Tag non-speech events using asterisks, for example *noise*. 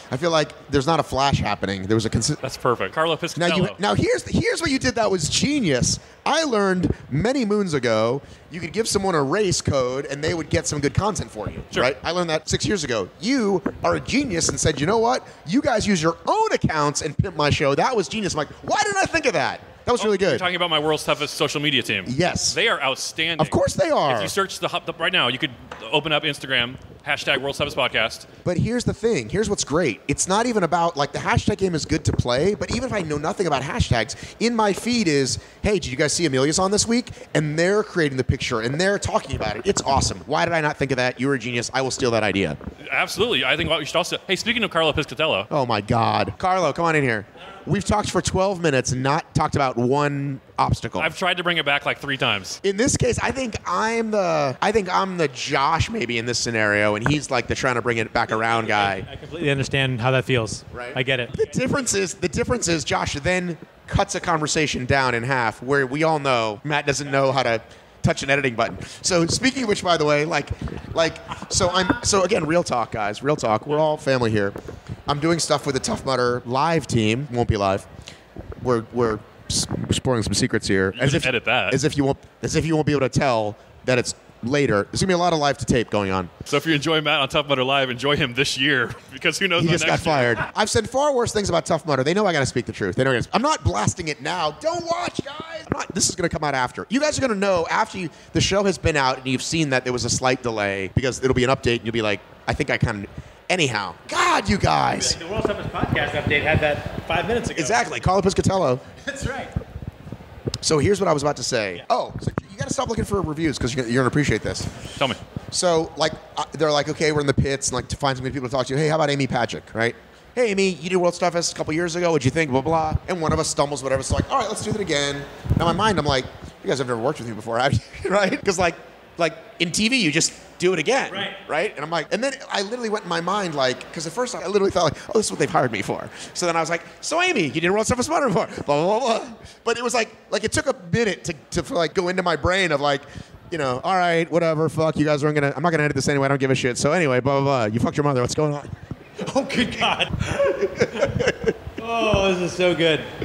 I feel like there's not a flash happening. There was a consi- That's perfect. Carlo Now you now here's here's what you did that was genius. I learned many moons ago you could give someone a race code and they would get some good content for you. Sure. Right? I learned that six years ago. You are a genius and said, you know what? You guys use your own accounts and pimp my show. That was genius. I'm like, why didn't I think of that? That was oh, really You're good. talking about my world's toughest social media team. Yes. They are outstanding. Of course they are. If you search the, the right now, you could open up Instagram hashtag World's Toughest Podcast. But here's the thing. Here's what's great. It's not even about like the hashtag game is good to play, but even if I know nothing about hashtags, in my feed is, hey, did you guys see Amelia's on this week? And they're creating the picture and they're talking about it. It's awesome. Why did I not think of that? You're a genius. I will steal that idea. Absolutely. I think what we should also. Hey, speaking of Carlo Piscatello, Oh my God. Carlo, come on in here. We've talked for 12 minutes and not talked about one obstacle. I've tried to bring it back like three times. in this case, I think I'm the I think I'm the Josh maybe in this scenario, and he's like the trying to bring it back around guy. I completely understand how that feels. Right. I get it. The difference is the difference is Josh then cuts a conversation down in half where we all know Matt doesn't know how to touch an editing button. So speaking of which, by the way, like like so I'm so again, real talk, guys, real talk. We're all family here. I'm doing stuff with the Tough Mudder live team. Won't be live. We're we're spoiling some secrets here. You can edit that. As if you won't as if you won't be able to tell that it's later. There's gonna be a lot of live to tape going on. So if you enjoy Matt on Tough Mudder Live, enjoy him this year *laughs* because who knows? He just got fired. I've said far worse things about Tough Mudder. They know I got to speak the truth. They know. I gotta- I'm not blasting it now. Don't watch, guys. Not, this is going to come out after. You guys are going to know after you, the show has been out and you've seen that there was a slight delay because it'll be an update and you'll be like, I think I kind of. Anyhow, God, you guys. The World's Toughest Podcast update had that five minutes ago. Exactly. Carlo Piscatello. That's right. So here's what I was about to say. Oh, so you got to stop looking for reviews because you're, you're going to appreciate this. Tell me. So, like, uh, they're like, okay, we're in the pits, and like to find some good people to talk to. Hey, how about Amy Patrick, right? Hey, Amy, you did World Toughest a couple years ago. What'd you think? Blah blah. And one of us stumbles, whatever. So like, all right, let's do that again. Now, in my mind, I'm like, you guys have never worked with me before, have you? *laughs* right? Because like, like in TV, you just do it again, Right. Right? And I'm like, and then I literally went in my mind like, because at first I literally thought like, oh, this is what they've hired me for. So then I was like, so Amy, you did World Toughest Mudder before, blah blah blah. blah. But it was like, like it took a minute to to like go into my brain of like. You know, all right, whatever, fuck, you guys aren't gonna, I'm not gonna edit this anyway, I don't give a shit. So anyway, blah, blah, blah, you fucked your mother, what's going on? *laughs* Oh, good God. *laughs* oh, this is so good.